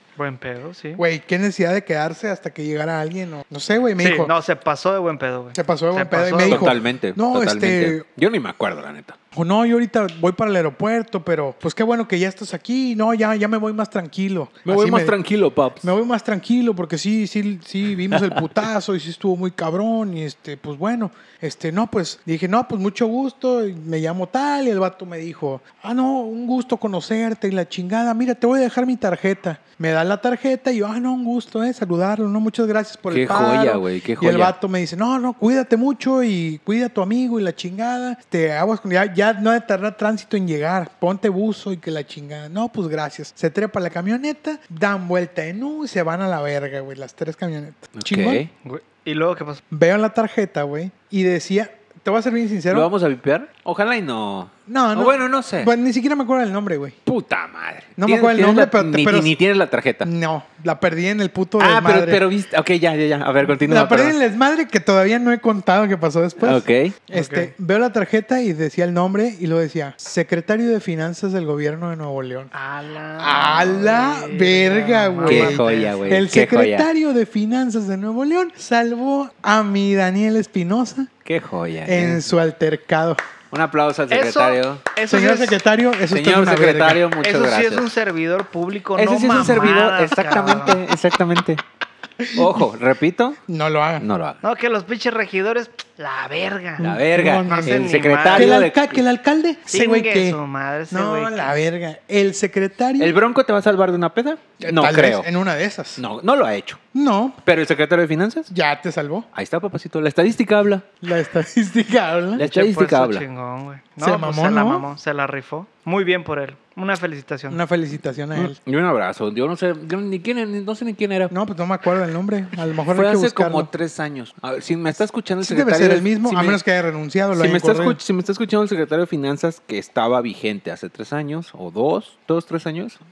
Buen pedo, sí. Güey, qué necesidad de quedarse hasta que llegara alguien. O, no sé, güey, me Sí, dijo. no, se pasó de buen pedo, güey. Se pasó de buen pedo y pasó me de- dijo, totalmente. no, totalmente. este- Yo ni me acuerdo, la neta. O no, yo ahorita voy para el aeropuerto, pero pues qué bueno que ya estás aquí. No, ya, ya me voy más tranquilo. Me voy Así más tranquilo, paps. Me voy más tranquilo porque sí, sí, sí, vimos el putazo y sí estuvo muy cabrón y este, pues bueno, este, no, pues dije, no, pues mucho gusto, y me llamo tal y el vato me dijo, ah, no, un gusto conocerte y la chingada, mira, te voy a dejar mi tarjeta. Me da la tarjeta y yo, ah, no, un gusto, eh, saludarlo, no, muchas gracias por Qué el paro. joya, güey, qué Y el joya. vato me dice, no, no, cuídate mucho y cuida a tu amigo y la chingada, te aguas con, ya, ya no ha de tardar tránsito en llegar, ponte buzo y que la chingada. No, pues gracias. Se trepa la camioneta, dan vuelta en U y se van a la verga, güey, las tres camionetas. Ok. Chingón. Güey, ¿Y luego qué pasó? Veo la tarjeta, güey, y decía, te voy a ser bien sincero. ¿Lo vamos a vipear? Ojalá y no. No, O no. bueno, no sé. Bueno, ni siquiera me acuerdo del nombre, güey. Puta madre. No me Tienes- acuerdo el tienes nombre, la- pero- Ni, pero- ni tienes la tarjeta. No, la perdí en el puto ah, desmadre. pero, pero viste. Ok, ya, ya, ya. A ver, continúa. La perdí en el perdón. desmadre que todavía no he contado qué pasó después. Ok. Este, Ok. veo la tarjeta y decía el nombre y lo decía, Secretario de Finanzas del Gobierno de Nuevo Ah, León. A la, A la verga, güey. Qué joya, güey. El qué joya. secretario de Finanzas de Nuevo León salvó a mi Daniel Espinosa Qué joya. eh. en su altercado. Un aplauso al Eso, secretario. eso, Señor sí es- secretario, eso está en Señor una secretario, verga. muchas eso sí gracias. es un servidor público. Ese no sí es un mamadas, servidor. cabrón. Exactamente, exactamente. Ojo, repito, No lo hagan. no lo haga. No, que los pinches regidores, la verga. La verga. No, no. no, el Ni Que, el secretario. de- alca- que el alcalde, ese güey Chingue que... su madre, ese güey No, que- la verga. El secretario... ¿El bronco te va a salvar de una peda? No Eh, Tal vez creo. En una de esas. No, no lo ha hecho. No, Pero el secretario de finanzas, ya te salvó. ahí está, papacito. La estadística habla. La estadística habla. La Che, pues, estadística su habla. chingón, güey. Se No, pues, mamó, se la ¿no? mamó, se la rifó. Muy bien por él. Una felicitación. Una felicitación a él. Y un abrazo. Yo no sé yo ni quién, no sé ni quién era. No, pues no me acuerdo el nombre. A lo mejor Fue hay que hace buscarlo. como tres años. A ver, si me está escuchando el Sí debe secretario. ser el de- mismo, si a me- menos que haya renunciado. Lo Si hayan me, está corrido. escuch- si me está escuchando el secretario de Finanzas que estaba vigente hace tres años, o dos, dos, tres años,